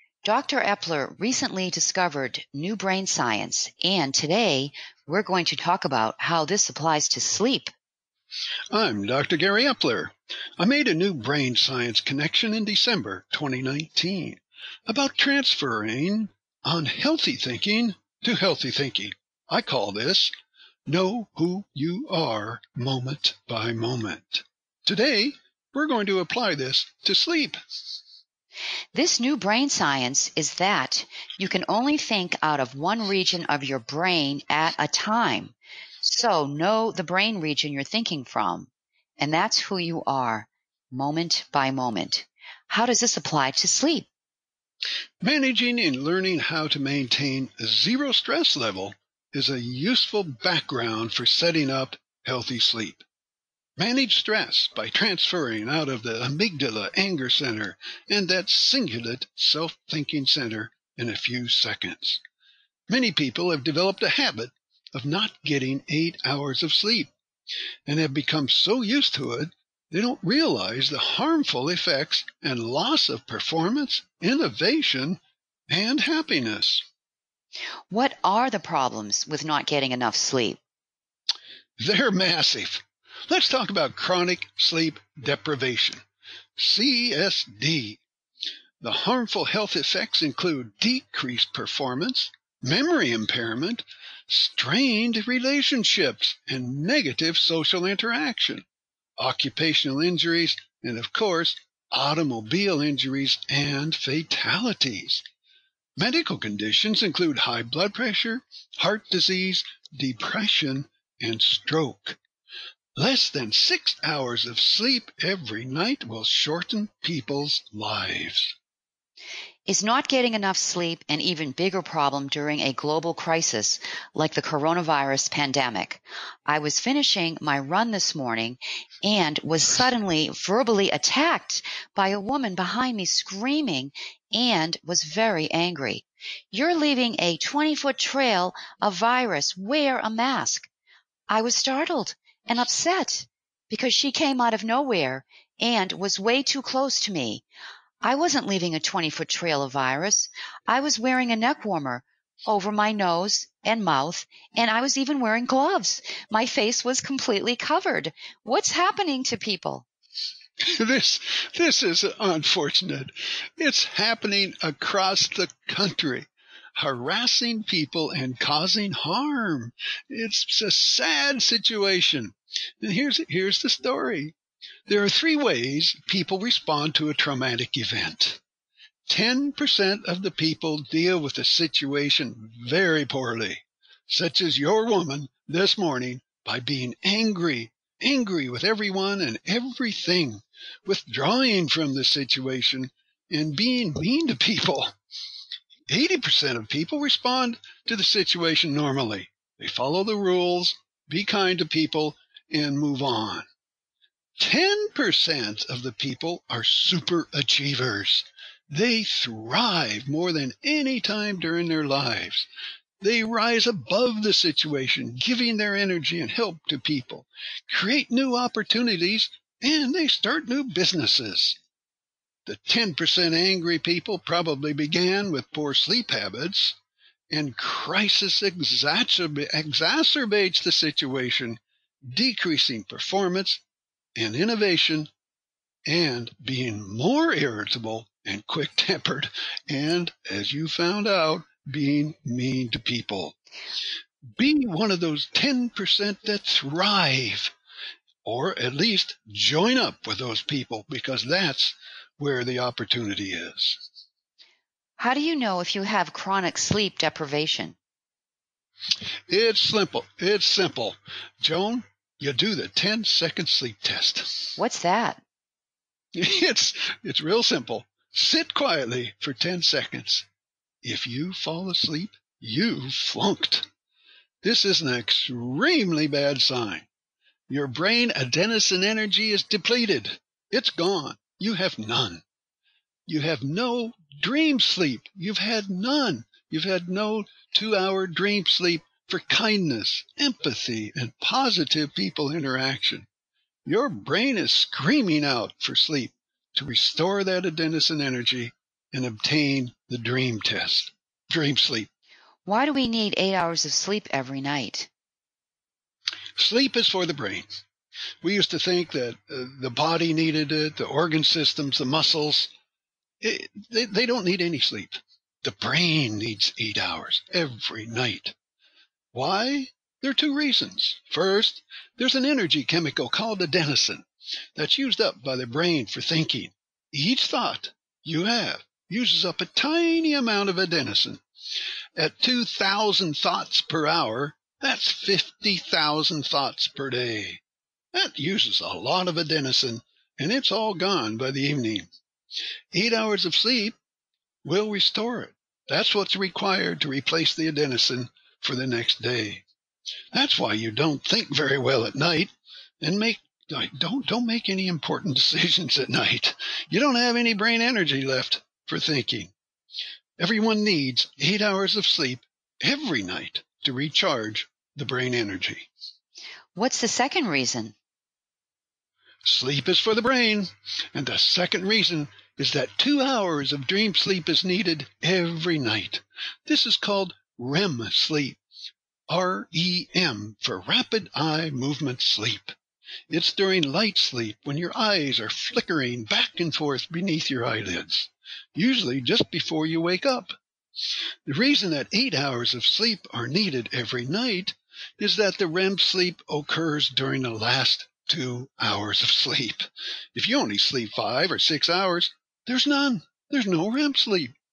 Dr. Epler recently discovered new brain science, and today we're going to talk about how this applies to sleep. I'm Dr. Gary Epler. I made a new brain science connection in December 2019 about transferring unhealthy thinking to healthy thinking. I call this Know Who You Are Moment by Moment. Today, we're going to apply this to sleep. This new brain science is that you can only think out of one region of your brain at a time. So know the brain region you're thinking from, and that's who you are, moment by moment. How does this apply to sleep? Managing and learning how to maintain a zero stress level is a useful background for setting up healthy sleep. Manage stress by transferring out of the amygdala anger center and that cingulate self thinking center in a few seconds. Many people have developed a habit of not getting eight hours of sleep and have become so used to it they don't realize the harmful effects and loss of performance, innovation, and happiness. What are the problems with not getting enough sleep? They're massive. Let's talk about chronic sleep deprivation, CSD. The harmful health effects include decreased performance, memory impairment, strained relationships, and negative social interaction, occupational injuries, and of course, automobile injuries and fatalities. Medical conditions include high blood pressure, heart disease, depression, and stroke. Less than six hours of sleep every night will shorten people's lives. Is not getting enough sleep an even bigger problem during a global crisis like the coronavirus pandemic? I was finishing my run this morning and was suddenly verbally attacked by a woman behind me screaming and was very angry. You're leaving a 20 foot trail of virus. Wear a mask. I was startled and upset because she came out of nowhere and was way too close to me. I wasn't leaving a 20 foot trail of virus. I was wearing a neck warmer over my nose and mouth, and I was even wearing gloves. My face was completely covered. What's happening to people? This, this is unfortunate. It's happening across the country harassing people and causing harm. It's a sad situation. And here's, here's the story. There are three ways people respond to a traumatic event. 10% of the people deal with the situation very poorly, such as your woman this morning by being angry, angry with everyone and everything, withdrawing from the situation and being mean to people. 80% of people respond to the situation normally. They follow the rules, be kind to people, and move on. 10% of the people are super achievers. They thrive more than any time during their lives. They rise above the situation, giving their energy and help to people, create new opportunities, and they start new businesses. The 10% angry people probably began with poor sleep habits, and crisis exacerbates the situation, decreasing performance and innovation and being more irritable and quick tempered, and as you found out, being mean to people. Be one of those 10% that thrive, or at least join up with those people because that's where the opportunity is. How do you know if you have chronic sleep deprivation? It's simple. It's simple. Joan, you do the 10 second sleep test. What's that? It's, it's real simple. Sit quietly for 10 seconds. If you fall asleep, you flunked. This is an extremely bad sign. Your brain adenosine energy is depleted. It's gone. You have none. You have no dream sleep. You've had none. You've had no two hour dream sleep for kindness, empathy, and positive people interaction. your brain is screaming out for sleep to restore that adenosine energy and obtain the dream test, dream sleep. Why do we need eight hours of sleep every night? Sleep is for the brain. We used to think that uh, the body needed it, the organ systems, the muscles. It, they, they don't need any sleep. The brain needs eight hours every night. Why? There are two reasons. First, there's an energy chemical called adenosine that's used up by the brain for thinking. Each thought you have uses up a tiny amount of adenosine. At 2,000 thoughts per hour, that's 50,000 thoughts per day. That uses a lot of adenosine, and it's all gone by the evening. Eight hours of sleep will restore it. That's what's required to replace the adenosine for the next day. That's why you don't think very well at night and make don't don't make any important decisions at night. You don't have any brain energy left for thinking. Everyone needs 8 hours of sleep every night to recharge the brain energy. What's the second reason? Sleep is for the brain. And the second reason is that two hours of dream sleep is needed every night. This is called REM sleep. REM for rapid eye movement sleep. It's during light sleep when your eyes are flickering back and forth beneath your eyelids, usually just before you wake up. The reason that eight hours of sleep are needed every night is that the REM sleep occurs during the last two hours of sleep. If you only sleep five or six hours, there's none. There's no REM sleep.